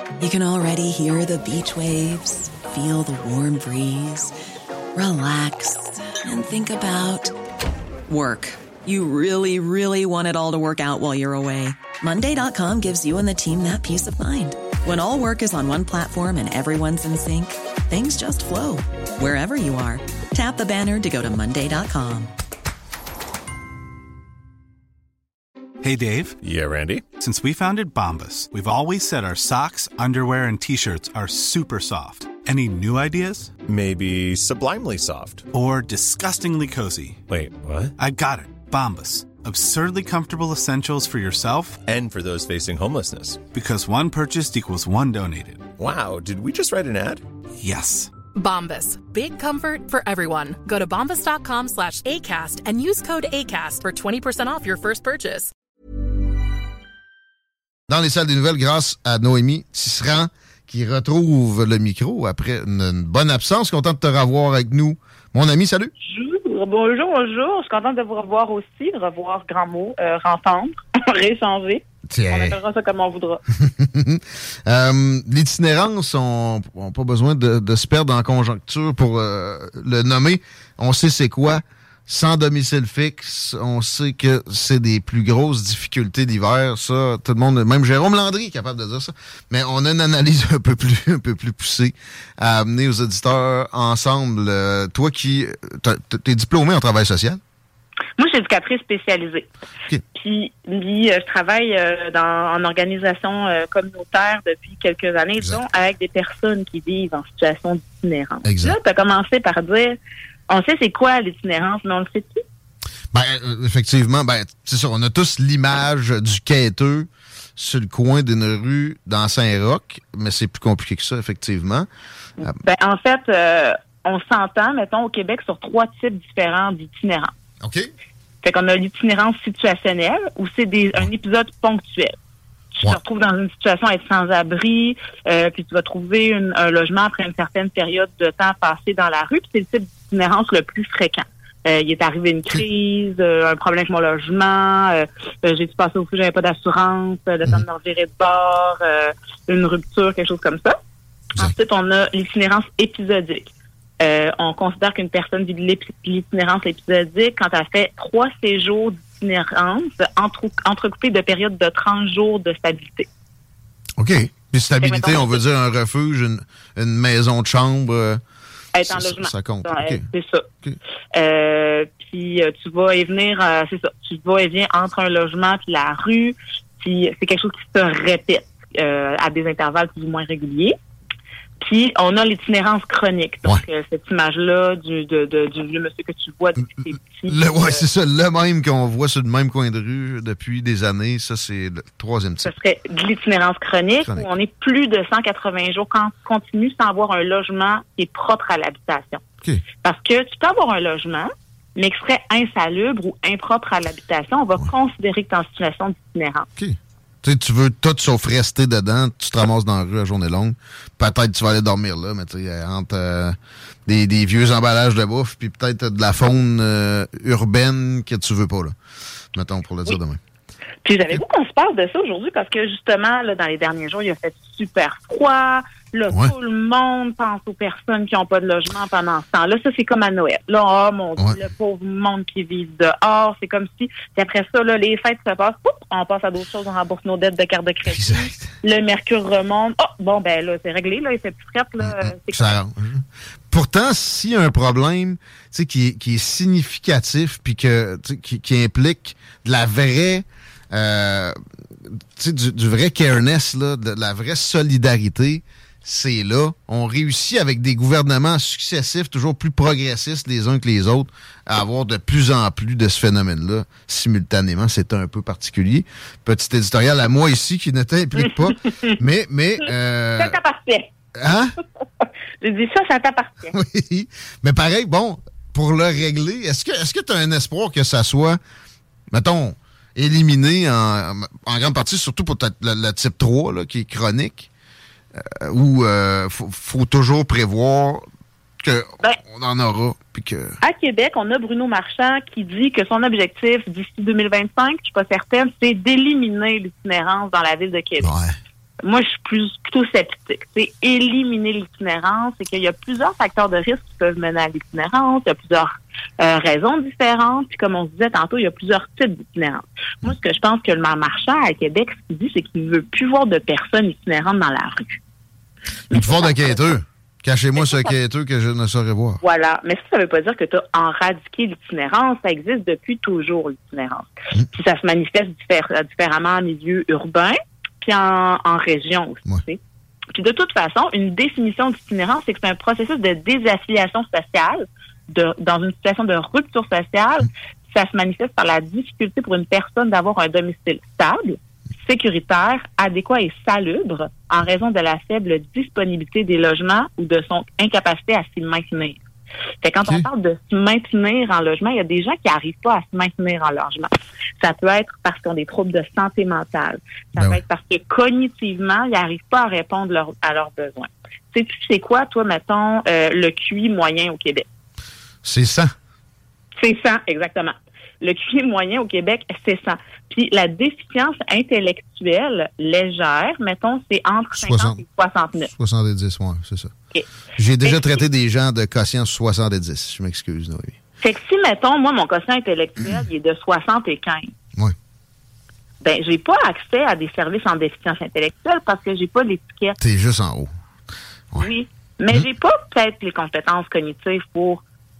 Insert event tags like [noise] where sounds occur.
You can already hear the beach waves, feel the warm breeze, relax, and think about work. You really, really want it all to work out while you're away. Monday.com gives you and the team that peace of mind. When all work is on one platform and everyone's in sync, things just flow wherever you are. Tap the banner to go to Monday.com. Hey, Dave. Yeah, Randy. Since we founded Bombus, we've always said our socks, underwear, and t shirts are super soft. Any new ideas? Maybe sublimely soft. Or disgustingly cozy. Wait, what? I got it. Bombus. Absurdly comfortable essentials for yourself and for those facing homelessness. Because one purchased equals one donated. Wow, did we just write an ad? Yes. Bombas. Big comfort for everyone. Go to bombas.com slash ACAST and use code ACAST for 20% off your first purchase. Dans les salles des nouvelles, grâce à Noémie Tisserand, qui retrouve le micro après une, une bonne absence. Content de te revoir avec nous. Mon ami, salut. Bonjour, bonjour, bonjour. Je suis contente de vous revoir aussi. Revoir, grand mot. Euh, rentendre, [laughs] réchanger. Tiens. On appellera ça comme on voudra. [laughs] Euh, L'itinérance, on n'a pas besoin de, de se perdre en conjoncture pour euh, le nommer. On sait c'est quoi. Sans domicile fixe, on sait que c'est des plus grosses difficultés d'hiver. Ça, tout le monde, même Jérôme Landry est capable de dire ça. Mais on a une analyse [laughs] un peu plus, un peu plus poussée à amener aux auditeurs ensemble. Euh, toi qui, t'es diplômé en travail social? Moi, je suis éducatrice spécialisée. Puis, puis, euh, je travaille euh, dans, en organisation euh, communautaire depuis quelques années, disons, avec des personnes qui vivent en situation d'itinérance. Là, tu as commencé par dire, on sait c'est quoi l'itinérance, mais on le sait plus. Ben, euh, effectivement, ben, c'est ça. On a tous l'image du quêteux sur le coin d'une rue dans Saint-Roch, mais c'est plus compliqué que ça, effectivement. Ben, en fait, euh, on s'entend, mettons, au Québec, sur trois types différents d'itinérance. OK? Fait qu'on a l'itinérance situationnelle, où c'est des, un épisode ponctuel. Tu Ouais. te retrouves dans une situation à être sans abri, euh, puis tu vas trouver une- un logement après une certaine période de temps passé dans la rue, puis c'est le type d'itinérance le plus fréquent. Euh, il est arrivé une crise, euh, un problème avec mon logement, euh, j'ai dû passer au feu, j'avais pas d'assurance, le temps de me revirer de bord, une rupture, quelque chose comme ça. Ensuite, on a l'itinérance épisodique. On considère qu'une personne vit l'itinérance épisodique quand elle fait trois séjours d'itinérance entre, entrecoupés de périodes de 30 jours de stabilité. OK. Puis stabilité, on veut dire un refuge, une, une maison de chambre. Être en ça, logement. ça compte. Ouais. C'est ça. OK. Euh, puis euh, tu vas et venir, euh, c'est ça. Tu vas et viens entre un logement puis la rue. Puis c'est quelque chose qui se répète euh, à des intervalles plus ou moins réguliers. Puis on a l'itinérance chronique. Donc euh, cette image-là du, de, de- du vieux monsieur que tu vois depuis t'es petit. Le, ouais, euh, c'est ça. Le même qu'on voit sur le même coin de rue depuis des années. Ça, c'est le troisième ce type. serait de l'itinérance chronique, Chronique. où on est plus de 180 jours quand continue sans avoir un logement qui est propre à l'habitation. Parce que tu peux avoir un logement, mais qui serait insalubre ou impropre à l'habitation, on va considérer que tu es en situation d'itinérance. Tu sais, tu veux tout sauf rester dedans, tu te ramasses dans la rue à journée longue. Peut-être tu vas aller dormir là, mais tu sais, entre euh, des, des vieux emballages de bouffe, puis peut-être de la faune euh, urbaine que tu veux pas, là. Mettons, pour le dire demain. Puis j'avais goût qu'on se parle de ça aujourd'hui? Parce que justement, là, dans les derniers jours, il a fait super froid. Là, Ouais. tout le monde pense aux personnes qui n'ont pas de logement pendant ce temps-là. Ça, c'est comme à Noël. Là, oh mon Dieu, Ouais. le pauvre monde qui vit dehors. C'est comme si, puis après ça, là, les fêtes se passent, poup, on passe à d'autres choses, on rembourse nos dettes de carte de crédit. Exact. Le mercure remonte. Oh, bon, ben là, c'est réglé, là, il fait plus frette, là. Ça. Pourtant, s'il y a un problème tu sais, qui, est, qui est significatif puis que tu sais, qui, qui implique de la vraie euh, tu sais, du, du vrai careness, là, de la vraie solidarité, c'est là. On réussit avec des gouvernements successifs, toujours plus progressistes les uns que les autres, à avoir de plus en plus de ce phénomène-là simultanément. C'est un peu particulier. Petit éditorial à moi ici qui ne t'implique pas. [laughs] mais, mais, euh, Ça t'appartient. hein? [laughs] J'ai dit ça, ça t'appartient. [laughs] Oui. Mais pareil, bon, pour le régler, est-ce que est-ce que tu as un espoir que ça soit, mettons, éliminé en, en grande partie, surtout pour le type 3, là, qui est chronique, euh, où euh, faut, faut toujours prévoir qu'on Ben- en aura. Puis que... À Québec, on a Bruno Marchand qui dit que son objectif d'ici 2025, je suis pas certaine, c'est d'éliminer l'itinérance dans la ville de Québec. Ouais. Moi, je suis plus, plutôt sceptique. C'est éliminer l'itinérance, c'est qu'il y a plusieurs facteurs de risque qui peuvent mener à l'itinérance. Il y a plusieurs euh, raisons différentes. Puis comme on se disait tantôt, il y a plusieurs types d'itinérance. Moi, ce que je pense que le maire Marchand à Québec, ce qu'il dit, c'est qu'il veut plus voir de personnes itinérantes dans la rue. Le pouvoir de quêteux. Cachez-moi ce quêteux que je ne saurais voir. Voilà. Mais ça, ça veut pas dire que tu as enradiqué l'itinérance. Ça existe depuis toujours, l'itinérance. Puis ça se manifeste diffé- différemment en milieu urbain, puis en, en région aussi. Ouais. Puis de toute façon, une définition d'itinérance, c'est que c'est un processus de désaffiliation sociale, de, dans une situation de rupture sociale. Ça se manifeste par la difficulté pour une personne d'avoir un domicile stable, sécuritaire, adéquat et salubre en raison de la faible disponibilité des logements ou de son incapacité à s'y maintenir. Fait quand on parle de se maintenir en logement, il y a des gens qui n'arrivent pas à se maintenir en logement. Ça peut être parce qu'ils ont des troubles de santé mentale. Ça Ben peut oui. être parce que cognitivement, ils n'arrivent pas à répondre leur- à leurs besoins. Tu sais, c'est quoi, toi, mettons, euh, le QI moyen au Québec? C'est ça. C'est 100, exactement. Le QI moyen au Québec, c'est 100. Puis la déficience intellectuelle légère, mettons, c'est entre 50 60. et 69. 70, ouais, c'est ça. J'ai déjà traité des gens de quotient 70. Je m'excuse, Noémie. Fait que si, mettons, moi, mon quotient intellectuel, il est de 75, Ouais. ben, j'ai pas accès à des services en déficience intellectuelle parce que j'ai pas l'étiquette. T'es juste en haut. Ouais. Oui. Mais j'ai pas peut-être les compétences cognitives pour